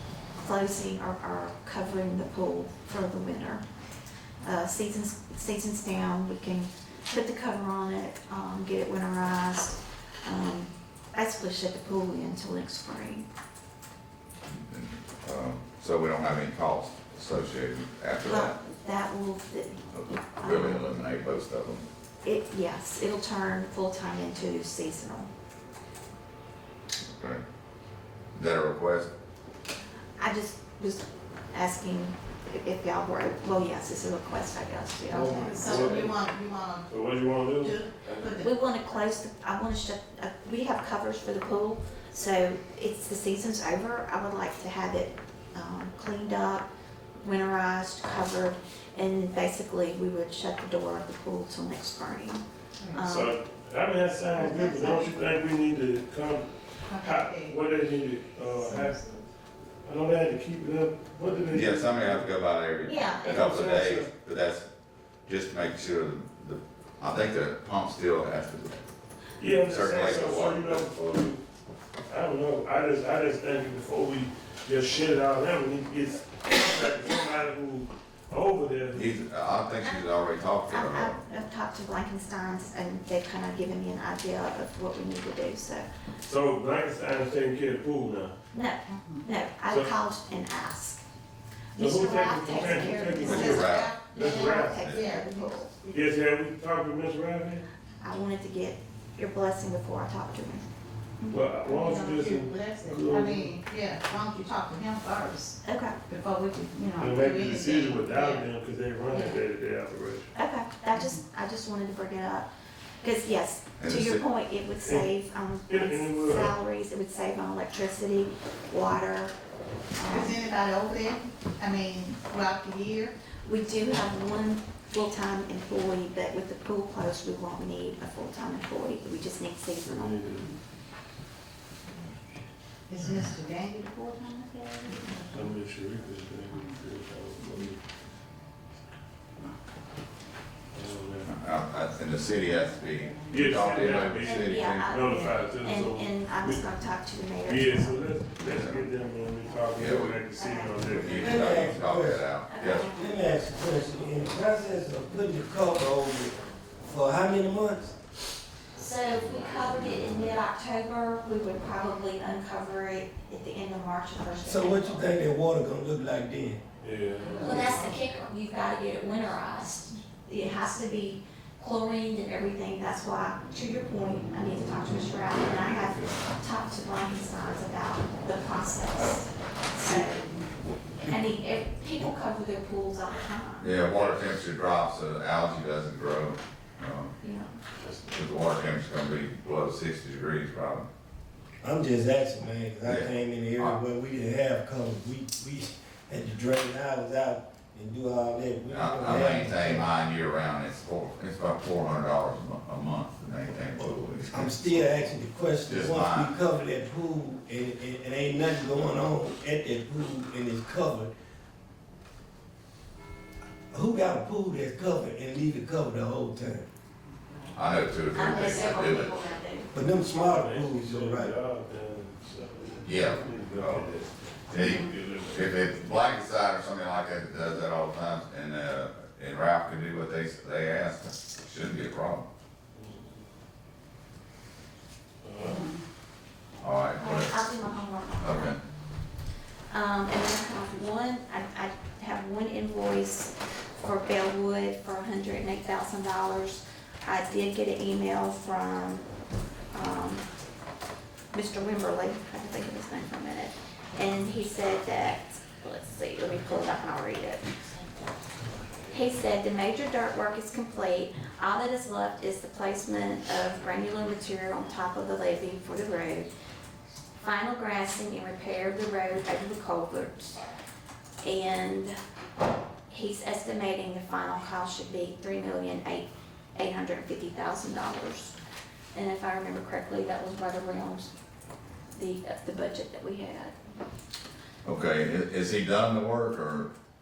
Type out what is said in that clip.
closing or, or covering the pool for the winter. Uh, seasons, seasons down, we can put the cover on it, um, get it winterized. Um, basically shut the pool in until next spring. Um, So we don't have any cost associated after But that. that will, it- um, It'll Really eliminate most of them. it, yes, it'll turn full-time into seasonal. Okay. Is that a request? I just was asking if- if y'all were, well, yes, it's a request, I guess, to y'all. Oh, So we want, we want So what do you wanna to do? do, put We the, want to close, the. I want to shut, uh, we have covers for the pool, so it's, the season's over. I would like to have it um, cleaned up, winterized, covered, and basically, we would shut the door of the pool till next spring. Um, Mm-hmm. So, I mean, that sounds good, but don't you think we need to come, how, okay. what they need to, uh, have, I know they had to keep it up, what do they? Yeah, somebody have to go by every Yeah, couple of days, but that's just to make sure the, I think the pump still has to, Yeah, I'm just saying, Circulate the so, so water. you know, before we, I don't know, I just, I just think before we just shit it out, there, we need to get somebody who over there. who- he's, I think she's already talked to I- her. I've I've talked to Blankensteins, and they've kind of given me an idea of what we need to do, so, So Blankenstein's taking care of the pool now. no, no, I So- called and asked. So who Mr. take- Ralph who takes take- care of who this. take- Mr. Ralph. Mr. Ralph takes care Yeah, of the pool. we- Yes, have we talked to Ms. Riley? I wanted to get your blessing before I talk to him. Well, why you don't know, you just, you and bless it. I mean, yeah, why don't you talk to him first Okay, before we can, you make know. do the anything. decision without Yeah. them, cause they run it day to day operation. okay, that just, I just wanted to bring it up, because yes, And to it's your a- point, it would save, um, and it would. salaries, it would save on electricity, water. um, Is anybody over there, I mean, throughout the year? We do have one full-time employee, but with the pool closed, we won't need a full-time employee, we just need seasonal. Is Mr. Daniel the full-time there? I'm not sure if it's gonna be good, I don't know. I don't know. I- I- Uh, And the city has to be Yes, talked in yeah. by the city. Yeah, I- Notified too, And, so- and I was gonna talk to the mayor. Yeah, so let's, let's get them when we talk, Yeah, we- we'll make a decision on You that. can talk- you can talk that out, yes. Let me ask you a question. In the process of putting the cover over it, for how many months? So if we covered it in mid-October, we would probably uncover it at the end of March or first. of So what you April. think that water gonna look like then? Yeah. Well, that's the kicker, you've gotta get it winterized, it has to be chlorined and everything, that's why, to your point, I need to talk to Mr. Allen, and I have talked to Blankensteins about the process. So, I mean, if, people cover their pools all the time, Yeah, water temperature drops, so the algae doesn't grow. Um, you know, Because the water temperature's gonna be below sixty degrees probably. I'm just asking, man, 'cause I Yeah. came in the area where we didn't have cover. We, we had to drain ours out and do all that. We I, didn't I have- maintain mine year round, it's four, it's about four hundred dollars a mo- a month to maintain pool. I'm still asking the question, Just once mine. we cover that pool and, and, and ain't nothing going on at that pool and it's covered, who got a pool that's covered and leave it covered the whole time? I know two or three I know things that several do it. people that do. But them smaller pools, you're right. Yeah. If it's Blackaside or something like that that does that all the time, and, uh, and Ralph can do what they, s- they ask, it shouldn't be a problem. Uh, All right, All right, well, I'll do my homework. okay. Um, and then I have one, I, I have one invoice for Bellwood for hundred and eight thousand dollars. I did get an email from, um, Mr. Wimberly, I can think of his name for a minute. And he said that, let's see, let me pull it up and I'll read it. He said the major dirt work is complete. All that is left is the placement of granular material on top of the levee for the road final grassing and repair of the road over the culverts. And he's estimating the final cost should be three million eight, eight hundred and fifty thousand dollars. And if I remember correctly, that was right around the, the budget that we had. Okay, i- is he done the work, or